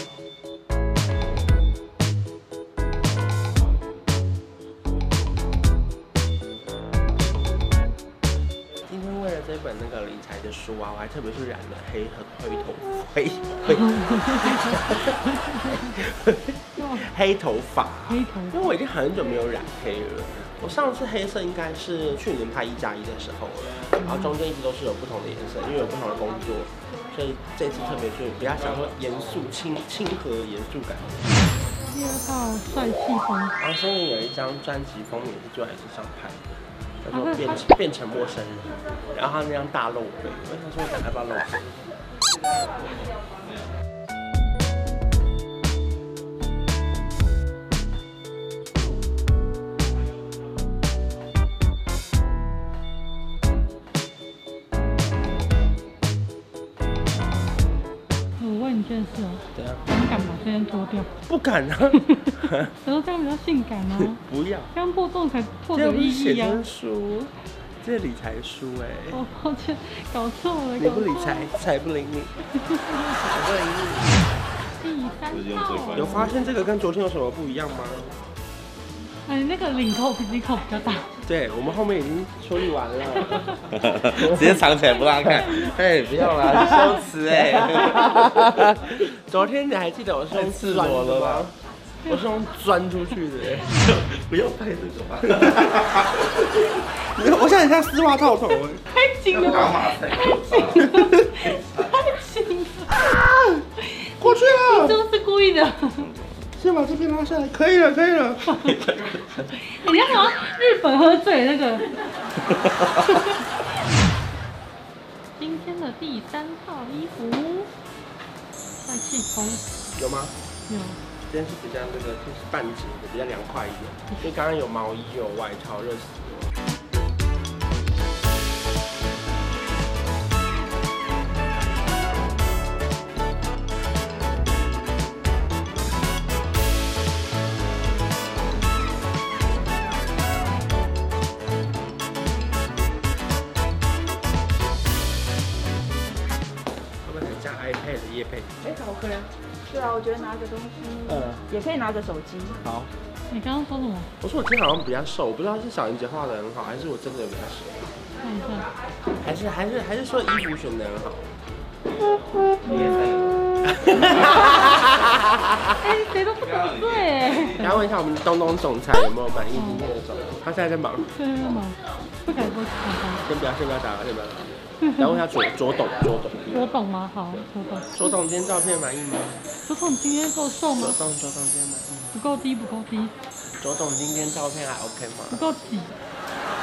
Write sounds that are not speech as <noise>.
今天为了这本那个理财的书啊，我还特别去染了黑和灰头黑灰黑头发，黑头因为我已经很久没有染黑了。我上次黑色应该是去年拍一加一的时候了，然后中间一直都是有不同的颜色，因为有不同的工作，所以这次特别去比较想说严肃、亲亲和严肃感。耶第二套帅气风，然后森林有一张专辑封面是坐在地上拍的，叫做啊变他成变成陌生人，然后他那张大露背，我想说我等下要不要露背？我问你一件事哦，等下你敢把这件脱掉？不敢啊，然后这样比较性感啊，不要，这样破洞才破这又的有不是意写义啊。真书，这是理财书哎、我抱歉，搞错了，理搞不错理了。财，财不理你。第三套，有发现这个跟昨天有什么不一样吗？哎，那个领口比领口比较大，对，我们后面已经处理完了。直接藏起来不让 <laughs> 看。哎，不要啦，羞耻哎。 <laughs> 昨天你还记得我是用赤钻裸的了吗吧？我是用钻出去的、欸。 <laughs> 不要拍这个吧。没有我现在很像丝袜套头、欸。太紧了吧，嘛塞太紧了，太紧了，过去你了，这个是故意的。先把这边拉下来，可以了，可以了。你像什么日本喝醉那个？今天的第三套衣服，帅气风 <laughs> 有吗？有今天是比较那个，就是半截的，比较凉快一点。因为刚刚有毛衣，有外套，热死我。会不会很像 iPad 的叶配？哎，好可以。对啊，我觉得拿个东西，嗯也可以拿个手机。好。你刚刚说什么？我说我今天好像比较瘦，我不知道是小莹姐画的很好，还是我真的比较瘦，看一还是下，还是还是说衣服选的很好。哎、谁都不得罪哎、 <laughs> 然后问一下我们东东总裁有没有满意今天的状况？他现在在忙，对对吗？不敢说喜先不要先不要打扰，先不要打扰。然后问一下左左董，左欢，我董，懂吗？好，我懂。左董今天照片满意吗？左总今天够瘦吗左？董左董今天满意吗？不够低，不够 <laughs> 低，左董今天照片还 OK 不吗？够挤。